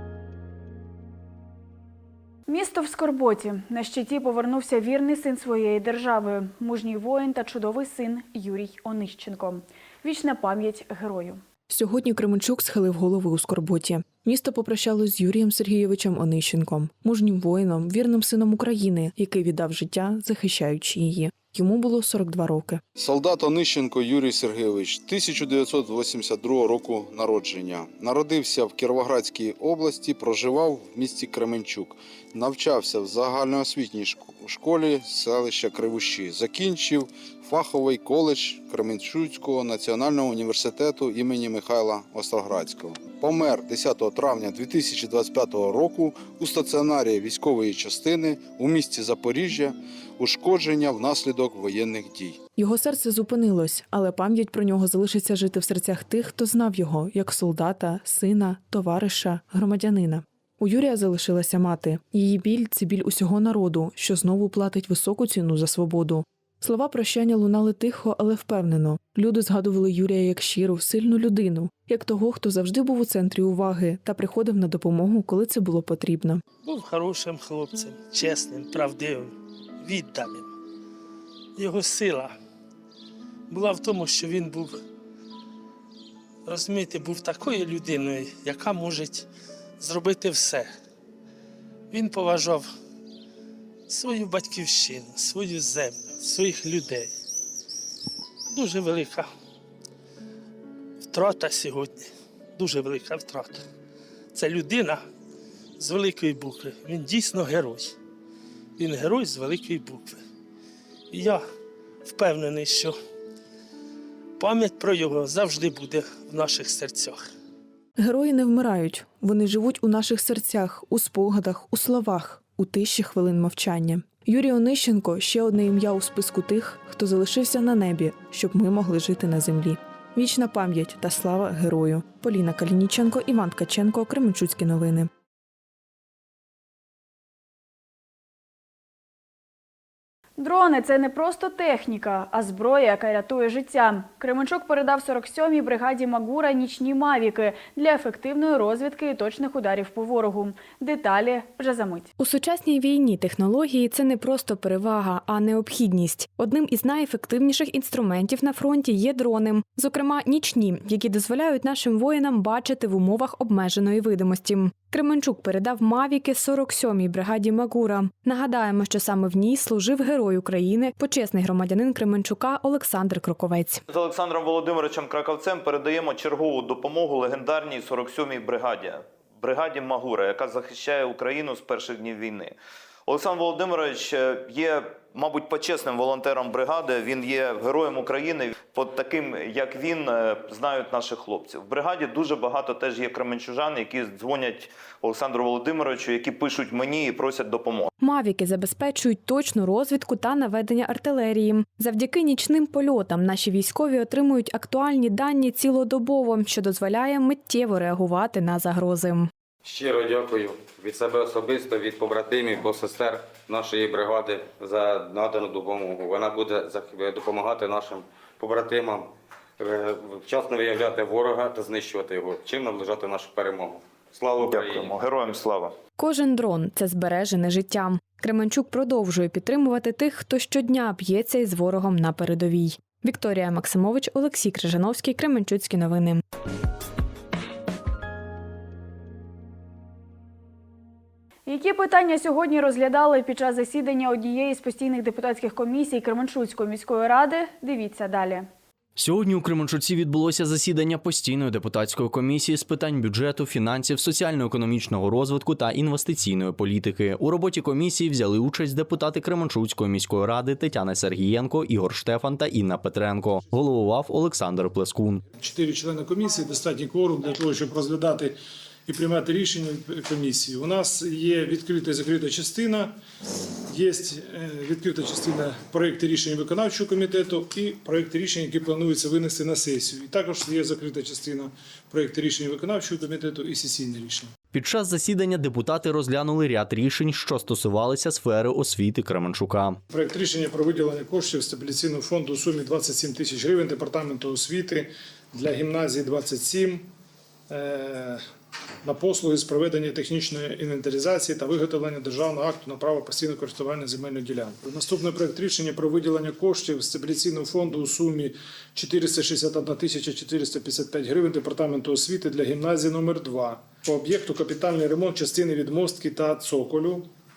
Місто в Скорботі на щиті повернувся вірний син своєї держави, мужній воїн та чудовий син Юрій Онищенко. Вічна пам'ять герою. Сьогодні Кременчук схилив голови у скорботі. Місто попрощалось з Юрієм Сергійовичем Онищенком, мужнім воїном, вірним сином України, який віддав життя, захищаючи її. Йому було 42 роки. Солдат Онищенко Юрій Сергійович, 1982 року народження. Народився в Кіровоградській області, проживав в місті Кременчук. Навчався в загальноосвітній школі селища Кривущі. Закінчив фаховий коледж Кременчуцького національного університету імені Михайла Остроградського. Помер 10 травня 2025 року у стаціонарі військової частини у місті Запоріжжя. Ушкодження внаслідок воєнних дій. Його серце зупинилось, але пам'ять про нього залишиться жити в серцях тих, хто знав його як солдата, сина, товариша, громадянина. У Юрія залишилася мати. Її біль це біль усього народу, що знову платить високу ціну за свободу. Слова прощання лунали тихо, але впевнено. Люди згадували Юрія як щиру, сильну людину, як того, хто завжди був у центрі уваги та приходив на допомогу, коли це було потрібно. Був хорошим хлопцем, чесним, правдивим, відданим. Його сила була в тому, що він був, розумієте, був такою людиною, яка може зробити все. Він поважав свою батьківщину, свою землю, своїх людей. Дуже велика втрата сьогодні. Дуже велика втрата. Це людина з великої букви. Він дійсно герой. Він герой з великої букви. І я впевнений, що пам'ять про його завжди буде в наших серцях. Герої не вмирають, вони живуть у наших серцях, у спогадах, у словах, у тиші хвилин мовчання. Юрій Онищенко ще одне ім'я у списку тих, хто залишився на небі, щоб ми могли жити на землі. Вічна пам'ять та слава герою. Поліна Калініченко, Іван Ткаченко, Кременчуцькі новини. Дрони це не просто техніка, а зброя, яка рятує життя. Кременчук передав 47-й бригаді Магура нічні мавіки для ефективної розвідки і точних ударів по ворогу. Деталі вже за мить. У сучасній війні технології це не просто перевага, а необхідність. Одним із найефективніших інструментів на фронті є дрони, зокрема нічні, які дозволяють нашим воїнам бачити в умовах обмеженої видимості. Кременчук передав мавіки 47-й бригаді Магура. Нагадаємо, що саме в ній служив герой України, почесний громадянин Кременчука Олександр Кроковець. З Олександром Володимировичем Краковцем передаємо чергову допомогу легендарній 47-й бригаді, бригаді Магура, яка захищає Україну з перших днів війни. Олександр Володимирович е, є, мабуть, почесним волонтером бригади. Він є героєм України. Под таким, як він, е, знають наших хлопців. В бригаді дуже багато теж є кременчужан, які дзвонять Олександру Володимировичу, які пишуть мені і просять допомоги. Мавіки забезпечують точну розвідку та наведення артилерії. Завдяки нічним польотам наші військові отримують актуальні дані цілодобово, що дозволяє миттєво реагувати на загрози. Щиро дякую від себе особисто, від побратимів, посестер нашої бригади за надану допомогу. Вона буде допомагати нашим побратимам е, вчасно виявляти ворога та знищувати його, чим наближати нашу перемогу. Слава Україні! Дякуємо, героям слава! Кожен дрон це збережене життя. Кременчук продовжує підтримувати тих, хто щодня б'ється із ворогом на передовій. Вікторія Максимович, Олексій Крижановський, Кременчуцькі новини. Які питання сьогодні розглядали під час засідання однієї з постійних депутатських комісій Кременчуцької міської ради? Дивіться далі. Сьогодні у Кременчуці відбулося засідання постійної депутатської комісії з питань бюджету, фінансів, соціально-економічного розвитку та інвестиційної політики. У роботі комісії взяли участь депутати Кременчуцької міської ради Тетяна Сергієнко, Ігор Штефан та Інна Петренко. Головував Олександр Плескун. чотири члени комісії достатній кворум для того, щоб розглядати і приймати рішення комісії. У нас є відкрита і закрита частина, є е, відкрита частина проєкту рішень виконавчого комітету і проєкти рішень, які планується винести на сесію. І також є закрита частина проєкту рішень виконавчого комітету і сесійне рішення. Під час засідання депутати розглянули ряд рішень, що стосувалися сфери освіти Кременчука. Проект рішення про виділення коштів стабіляційного фонду у сумі 27 тисяч гривень департаменту освіти для гімназії 27 е, на послуги з проведення технічної інвентаризації та виготовлення державного акту на право постійного користування земельної ділянки. Наступний проект рішення про виділення коштів стабіляційного фонду у сумі 461 тисяча 455 гривень департаменту освіти для гімназії номер 2 по об'єкту капітальний ремонт частини відмостки та цоколю.